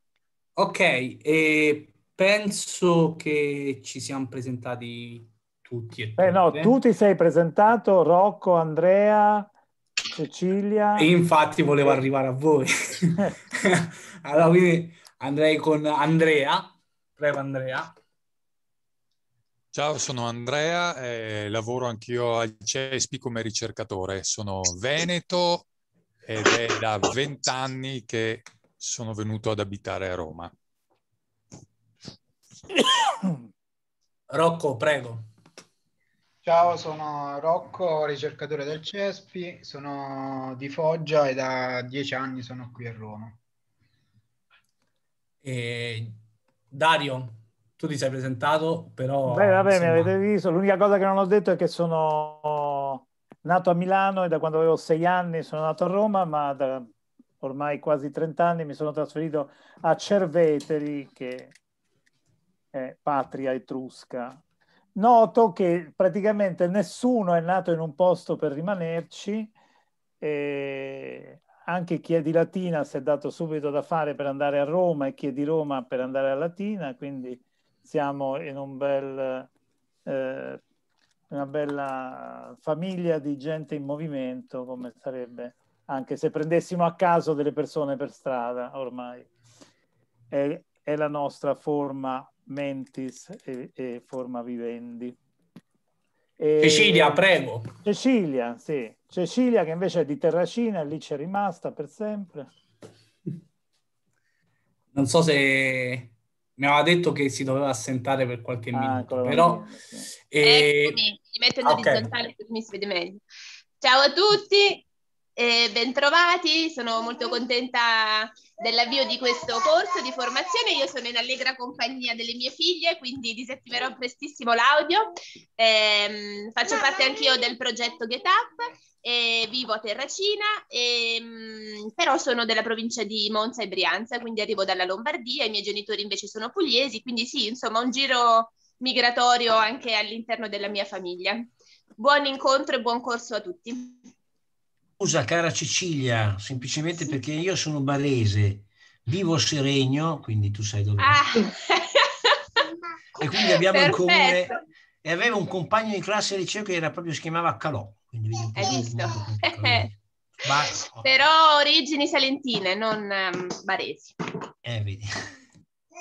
Ok, e penso che ci siamo presentati tutti e Beh, no, tutte. tu ti sei presentato, Rocco, Andrea, Cecilia. E infatti volevo arrivare a voi. Allora, quindi andrei con Andrea. Prego, Andrea. Ciao, sono Andrea e lavoro anch'io al CESPI come ricercatore. Sono veneto ed è da vent'anni che sono venuto ad abitare a Roma. Rocco, prego. Ciao, sono Rocco, ricercatore del CESPI, sono di Foggia e da dieci anni sono qui a Roma. E Dario, tu ti sei presentato, però Beh, vabbè, mi insomma, avete visto. L'unica cosa che non ho detto è che sono nato a Milano e da quando avevo sei anni sono nato a Roma, ma da ormai quasi 30 anni mi sono trasferito a Cerveteri, che è patria etrusca noto che praticamente nessuno è nato in un posto per rimanerci, anche chi è di Latina si è dato subito da fare per andare a Roma e chi è di Roma per andare a Latina, quindi siamo in un bel, eh, una bella famiglia di gente in movimento, come sarebbe anche se prendessimo a caso delle persone per strada ormai. È, è la nostra forma mentis e, e forma vivendi. E... Cecilia, prego. Cecilia, sì. Cecilia che invece è di Terracina, lì c'è rimasta per sempre. Non so se mi aveva detto che si doveva assentare per qualche ah, minuto, però... E... Eccomi, mi metto in okay. orizzontale così mi si vede meglio. Ciao a tutti, eh, bentrovati, sono molto contenta dell'avvio di questo corso di formazione. Io sono in allegra compagnia delle mie figlie, quindi disattiverò prestissimo l'audio. Eh, faccio parte anch'io del progetto Get Up e vivo a Terracina, e, mm, però sono della provincia di Monza e Brianza, quindi arrivo dalla Lombardia, i miei genitori invece sono pugliesi, quindi sì, insomma un giro migratorio anche all'interno della mia famiglia. Buon incontro e buon corso a tutti. Scusa, cara Cecilia, semplicemente perché io sono barese, vivo a Seregno, quindi tu sai dove. Ah. e quindi abbiamo Perfetto. in comune. E avevo un compagno di classe al liceo che era proprio, si chiamava Calò. Quindi Hai visto? Ma... Però origini salentine, non um, baresi. Eh, vedi.